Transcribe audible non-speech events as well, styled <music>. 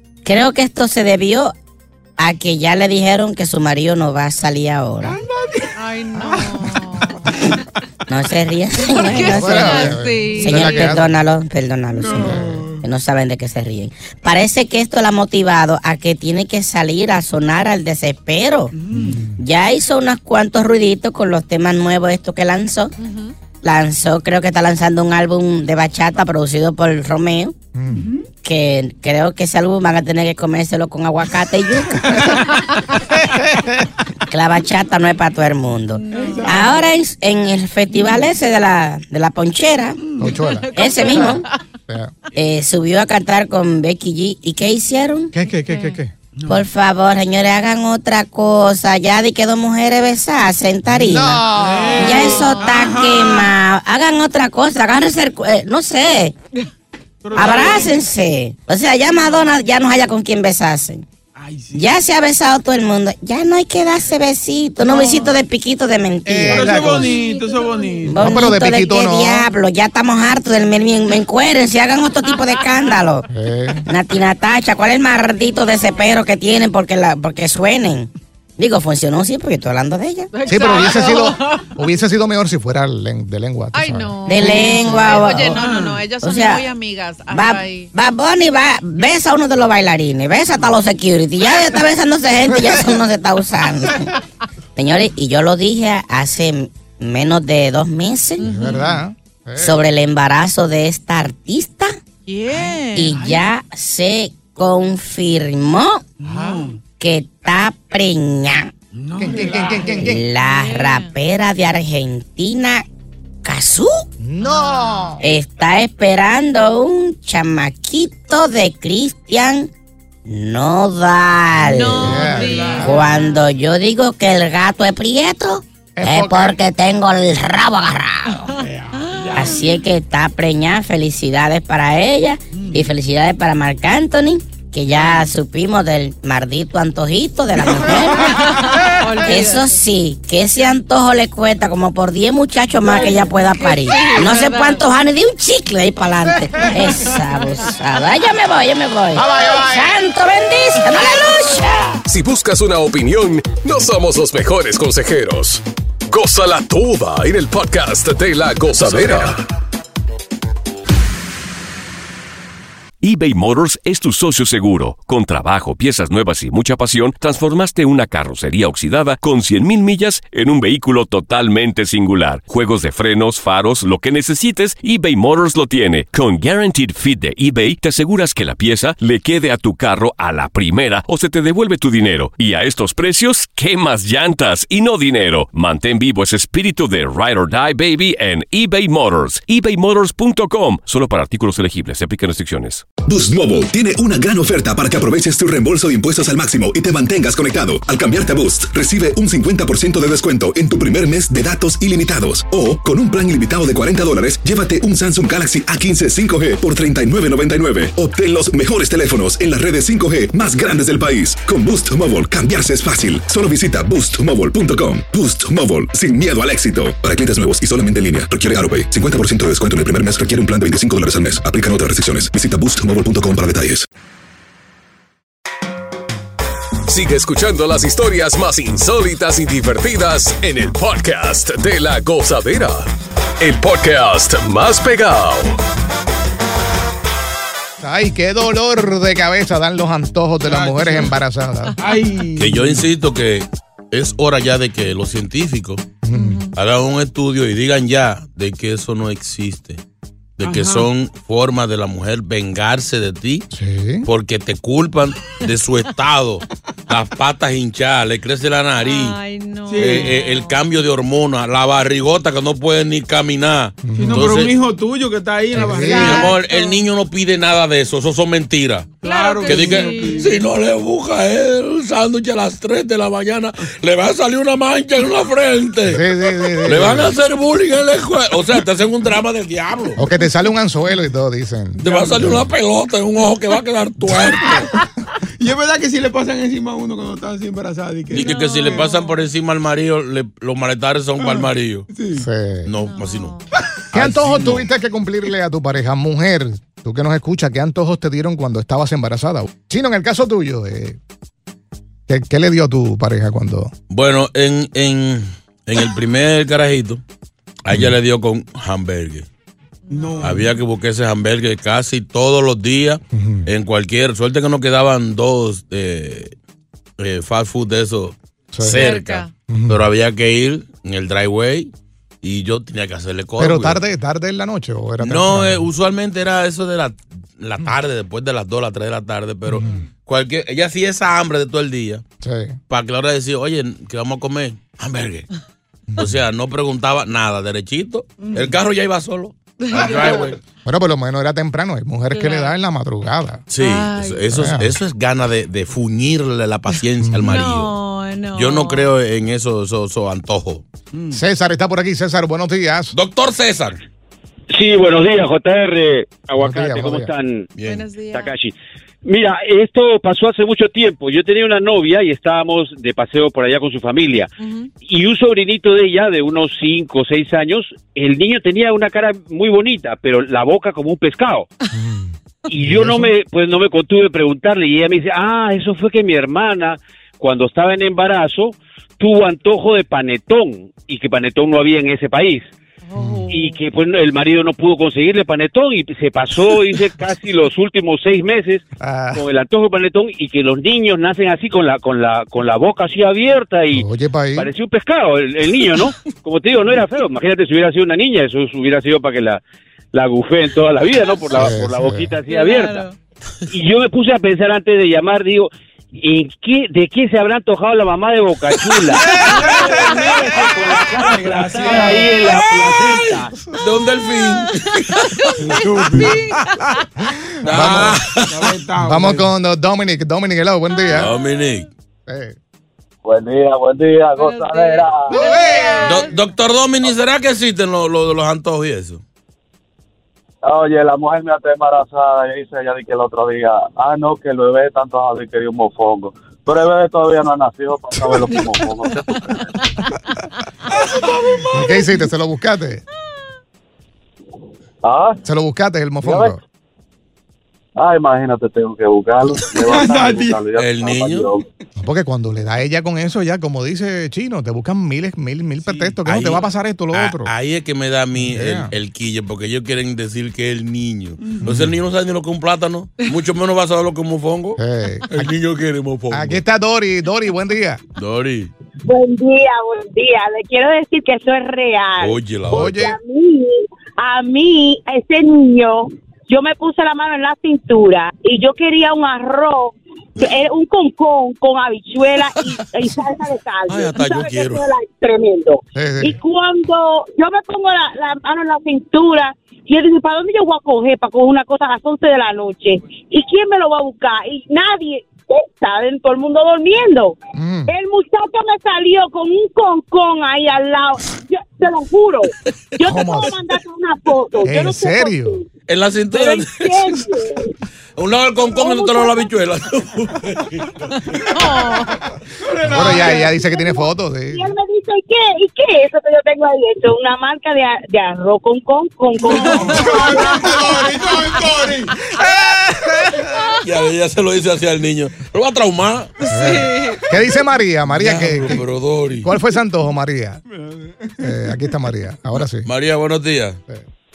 Creo que esto se debió a que ya le dijeron que su marido no va a salir ahora. Ay, no. No se ría. <laughs> ¿Por qué No se son ría. así? Señor, perdónalo, perdónalo, señor. Que no saben de qué se ríen. Parece que esto la ha motivado a que tiene que salir a sonar al desespero. Ya hizo unos cuantos ruiditos con los temas nuevos estos que lanzó. Lanzó, creo que está lanzando un álbum de bachata producido por Romeo. Que creo que ese álbum van a tener que comérselo con aguacate y yuca. que la bachata no es para todo el mundo. Ahora en, en el festival ese de la, de la ponchera, Ochuela. ese mismo, Vea. eh, subió a cantar con Becky G. ¿Y qué hicieron? ¿Qué, qué, qué, qué, qué? Por favor, señores, hagan otra cosa. Ya di que dos mujeres besarse en tarima. Ya eso está quemado. Hagan otra cosa, agárrense, el cu- eh, no sé. Abrácense. O sea, ya Madonna ya no haya con quien besarse. Ya se ha besado todo el mundo. Ya no hay que darse besitos, no, besitos de piquito de Eh, mentira. Pero eso es bonito, eso es bonito. Bonito de qué diablo, ya estamos hartos del men, men- mencueren, si hagan otro tipo de <laughs> escándalo. Eh. Nati Natacha, ¿cuál es el maldito desespero que tienen porque, la, porque suenen? Digo, funcionó sí, porque estoy hablando de ella. Sí, pero hubiese sido, hubiese sido mejor si fuera len- de lengua. tú Ay, sabes. no. De lengua. o- Oye, no, no, no. Ellas o son sea, muy amigas. Va, Ay. va Bonnie, va, besa a uno de los bailarines, besa hasta los security. Ya está besándose gente, ya eso no se está usando. Señores, y yo lo dije hace menos de dos meses. verdad. Sobre el embarazo de esta artista. Yeah. Y ya se confirmó que está preñada. ¿Quién, quién, quién, quién, quién, quién? La rapera de Argentina, Kazú, No. está esperando un chamaquito de Cristian Nodal. Cuando yo digo que el gato es prieto, es, porque tengo el rabo agarrado. Así es que está preñada. Felicidades para ella y felicidades para Marc Anthony, que ya supimos del maldito antojito de la mujer. Eso sí, que ese antojo le cuesta como por 10 muchachos más que ella pueda parir. Sí, No se verdad. puede antojar ni de un chicle ahí para adelante. Esa abusada. Ay, Ya me voy, ya me voy. Santo bendice, aleluya. Si buscas una opinión, no somos los mejores consejeros. Goza la tuba en el podcast de la gozadera. eBay Motors es tu socio seguro. Con trabajo, piezas nuevas y mucha pasión, transformaste una carrocería oxidada con 100.000 millas en un vehículo totalmente singular. Juegos de frenos, faros, lo que necesites, eBay Motors lo tiene. Con Guaranteed Fit de eBay, te aseguras que la pieza le quede a tu carro a la primera o se te devuelve tu dinero. Y a estos precios, ¿qué más llantas y no dinero? Mantén vivo ese espíritu de Ride or Die Baby en eBay Motors. ebaymotors.com. Solo para artículos elegibles. Se aplican restricciones. Boost Mobile tiene una gran oferta para que aproveches tu reembolso de impuestos al máximo y te mantengas conectado. Al cambiarte a Boost, recibe un 50% de descuento en tu primer mes de datos ilimitados. O, con un plan ilimitado de 40 dólares, llévate un Samsung Galaxy A15 5G por 39.99. Obtén los mejores teléfonos en las redes 5G más grandes del país. Con Boost Mobile, cambiarse es fácil. Solo visita boostmobile.com. Boost Mobile, sin miedo al éxito. Para clientes nuevos y solamente en línea, requiere AroPay. 50% de descuento en el primer mes requiere un plan de 25 dólares al mes. Aplican otras restricciones. Visita boostmobile.com para detalles. Sigue escuchando las historias más insólitas y divertidas en el podcast de la gozadera. El podcast más pegado. Ay, qué dolor de cabeza dan los antojos de las mujeres embarazadas. Ay. Que yo insisto que es hora ya de que los científicos hagan un estudio y digan ya de que eso no existe. De que Ajá. son formas de la mujer vengarse de ti porque te culpan de su estado. Las patas hinchadas, le crece la nariz, Sí. eh, eh, el cambio de hormonas, la barrigota que no puede ni caminar. Sí, no, pero Entonces, un hijo tuyo que está ahí en la mi barriga. amor, el niño no pide nada de eso, eso son mentiras. Claro que diga, si no le busca él un sándwich a las 3 de la mañana, le va a salir una mancha en la frente. le van a hacer bullying en la escuela. O sea, te hacen un drama del diablo. O que te sale un anzuelo y todo, dicen. Te va a salir una pelota en un ojo que va a quedar tuerto. Y es verdad que sí le pasan encima a uno cuando está así embarazada. Y que, Dice que si le pasan por encima al marido, le- los maletares son para el marido. No, así no. ¿Qué antojos tuviste que cumplirle a tu pareja? Mujer, tú que nos escuchas, ¿qué antojos te dieron cuando estabas embarazada? Chino, en el caso tuyo, eh, ¿qué, qué le dio a tu pareja cuando...? Bueno, en, en, en el primer <laughs> carajito, a ella le dio con hamburgues. No. Había que buscar ese hamburgues casi todos los días, en cualquier. Suerte que nos quedaban dos eh, eh, fast food de esos cerca. Pero había que ir en el driveway y yo tenía que hacerle cosas. Pero tarde, tarde en la noche o era No, temprano? eh, usualmente era eso de la, la tarde, después de las 2, las 3 de la tarde, pero cualquier, ella hacía esa hambre de todo el día Sí. para que la hora de decir, oye, ¿qué vamos a comer? Hamburgues. O sea, no preguntaba nada, derechito. El carro ya iba solo. al driveway. Bueno, por lo menos era temprano. Hay mujeres que le dan en la madrugada. Sí, eso, eso es, Ah. eso es gana de, de fuñirle la paciencia al marido. No, no. Yo no creo en eso, eso, eso antojo. Mm. César está por aquí. César, buenos días. Doctor César. Sí, buenos días, JR. Aguacate, días, buenos ¿cómo días. están? Buenos días. Takashi. Mira, esto pasó hace mucho tiempo. Yo tenía una novia y estábamos de paseo por allá con su familia. Y un sobrinito de ella, de unos 5 o 6 años, el niño tenía una cara muy bonita, pero la boca como un pescado. Y yo no me, pues no me contuve de preguntarle y ella me dice, ah, eso fue que mi hermana cuando estaba en embarazo, tuvo antojo de panetón y que panetón no había en ese país. Y que pues el marido no pudo conseguirle panetón y se pasó, dice, casi los últimos seis meses con el antojo de panetón y que los niños nacen así con la con la con la boca así abierta y parecía un pescado el, el niño, ¿no? Como te digo, no era feo. Imagínate si hubiera sido una niña, eso hubiera sido para que la la en toda la vida, ¿no? Por la, por la boquita así abierta. Y yo me puse a pensar antes de llamar, digo, ¿en qué, ¿de qué se habrá antojado la mamá de Bocachula? ahí en la placenta. De un delfín. Ah. Vamos, vamos con uh, Dominic. Dominic, hello, buen día. Dominic. Buen día, buen día, gozadera. Do- Doctor Domini, ¿será que existen lo- lo de los antojos y eso? Oye, la mujer me está embarazada y dice ella de que el otro día, ah, no, que el bebé tanto así que dio un mofongo. Pero el bebé todavía no ha nacido para saber lo que <laughs> es mofongo. ¿Qué hiciste? ¿Se lo buscaste? ¿Ah? ¿Se lo buscaste el mofongo? Ah, imagínate, tengo que <laughs> buscarlo. el niño. Porque cuando le da a ella con eso, ya como dice Chino, te buscan miles, mil, mil pretextos. Que no ahí- te va a pasar esto, lo Ah, otro. Ahí es que me da a mí el- Yeah. el, quille, porque ellos quieren decir que el niño. Entonces el niño no sabe ni lo que es un plátano, mucho menos va a saber lo que es un mofongo. El niño quiere mofongo. Aquí está Dori. Dori, buen día. Dori, Buen día, buen día. Le quiero decir que eso es real. oye la Porque A mí, a mí, a ese niño, yo me puse la mano en la cintura y yo quería un arroz, que era un concón con habichuela <laughs> y, y salsa de caldo. Ay, hasta yo Tú sabes que quiero. eso era tremendo. Sí, sí. Y cuando yo me pongo la, la mano en la cintura, y yo dije, ¿para dónde yo voy a coger? Para coger una cosa a las 11 de la noche. ¿Y quién me lo va a buscar? Y nadie. Está en todo el mundo durmiendo. Mm. El muchacho me salió con un concón ahí al lado. Yo, te lo juro. Yo te puedo mandar una foto. Yo no sé por en la cintura. A un lado el concón y otro lado la bichuela. Bueno, ya, ya dice que tiene fotos. sí. Y él me dice, ¿y qué? ¿Y qué es eso que yo tengo ahí? Esto es una marca de, a- de arroz con con con con. Ya, ya se lo dice hacia el niño. Lo va a traumar. ¿Qué dice María? María, ¿qué, qué- Pero Dori. cuál fue Santojo, María? Eh, aquí está María. Ahora sí. María, buenos días.